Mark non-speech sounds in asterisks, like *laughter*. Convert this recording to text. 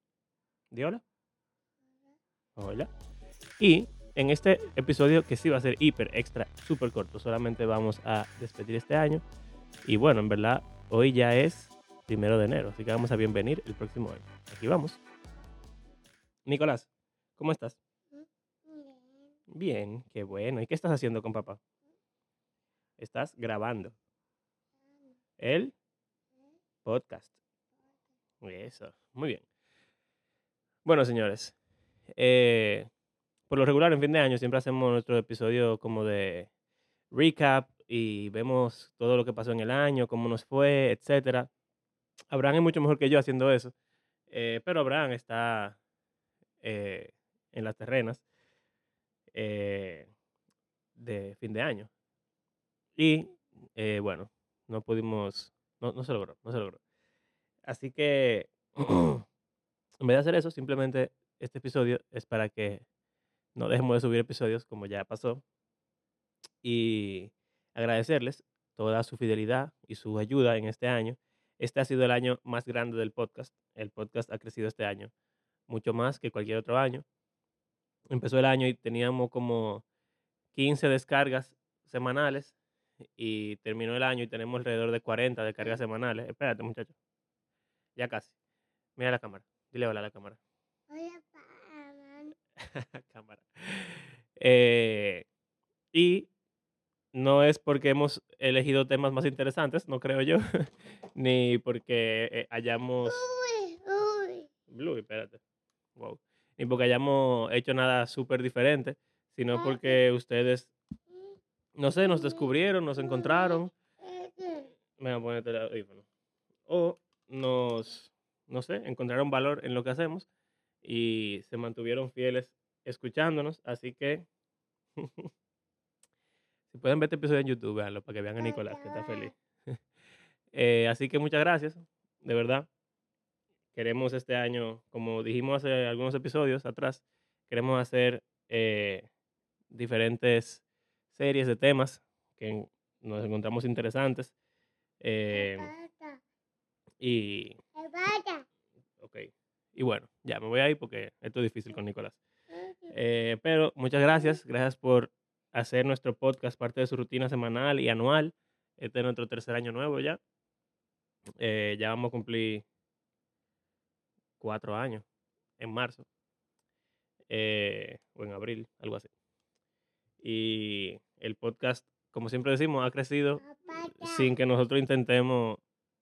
Di hola. Hola. Y en este episodio que sí va a ser hiper extra, súper corto, solamente vamos a despedir este año. Y bueno, en verdad, hoy ya es primero de enero, así que vamos a bienvenir el próximo año. Aquí vamos. Nicolás, ¿cómo estás? Bien, qué bueno. ¿Y qué estás haciendo con papá? Estás grabando. El podcast. Eso, muy bien. Bueno, señores, eh, por lo regular en fin de año siempre hacemos nuestro episodio como de recap y vemos todo lo que pasó en el año, cómo nos fue, etcétera. Abraham es mucho mejor que yo haciendo eso, eh, pero Abraham está eh, en las terrenas eh, de fin de año. Y eh, bueno, no pudimos, no, no se logró, no se logró. Así que, *clears throat* en vez de hacer eso, simplemente este episodio es para que no dejemos de subir episodios como ya pasó. Y agradecerles toda su fidelidad y su ayuda en este año. Este ha sido el año más grande del podcast. El podcast ha crecido este año mucho más que cualquier otro año empezó el año y teníamos como 15 descargas semanales y terminó el año y tenemos alrededor de 40 descargas semanales. Espérate, muchacho. Ya casi. Mira la cámara. Dile hola a la cámara. Hola, *laughs* cámara. Eh, y no es porque hemos elegido temas más interesantes, no creo yo, *laughs* ni porque eh, hayamos... Blue, espérate. Wow ni porque hayamos hecho nada súper diferente, sino porque ustedes, no sé, nos descubrieron, nos encontraron. Me voy a poner el audífono. O nos, no sé, encontraron valor en lo que hacemos y se mantuvieron fieles escuchándonos. Así que, *laughs* si pueden ver este episodio en YouTube, véanlo para que vean a Nicolás, que está feliz. *laughs* Eh, así que muchas gracias, de verdad queremos este año, como dijimos hace algunos episodios atrás, queremos hacer eh, diferentes series de temas que nos encontramos interesantes. Eh, y, ok, y bueno, ya me voy a ir porque esto es difícil con Nicolás. Eh, pero muchas gracias, gracias por hacer nuestro podcast parte de su rutina semanal y anual. Este es nuestro tercer año nuevo ya. ya vamos a cumplir cuatro años, en marzo, eh, o en abril, algo así. Y el podcast, como siempre decimos, ha crecido sin que nosotros intentemos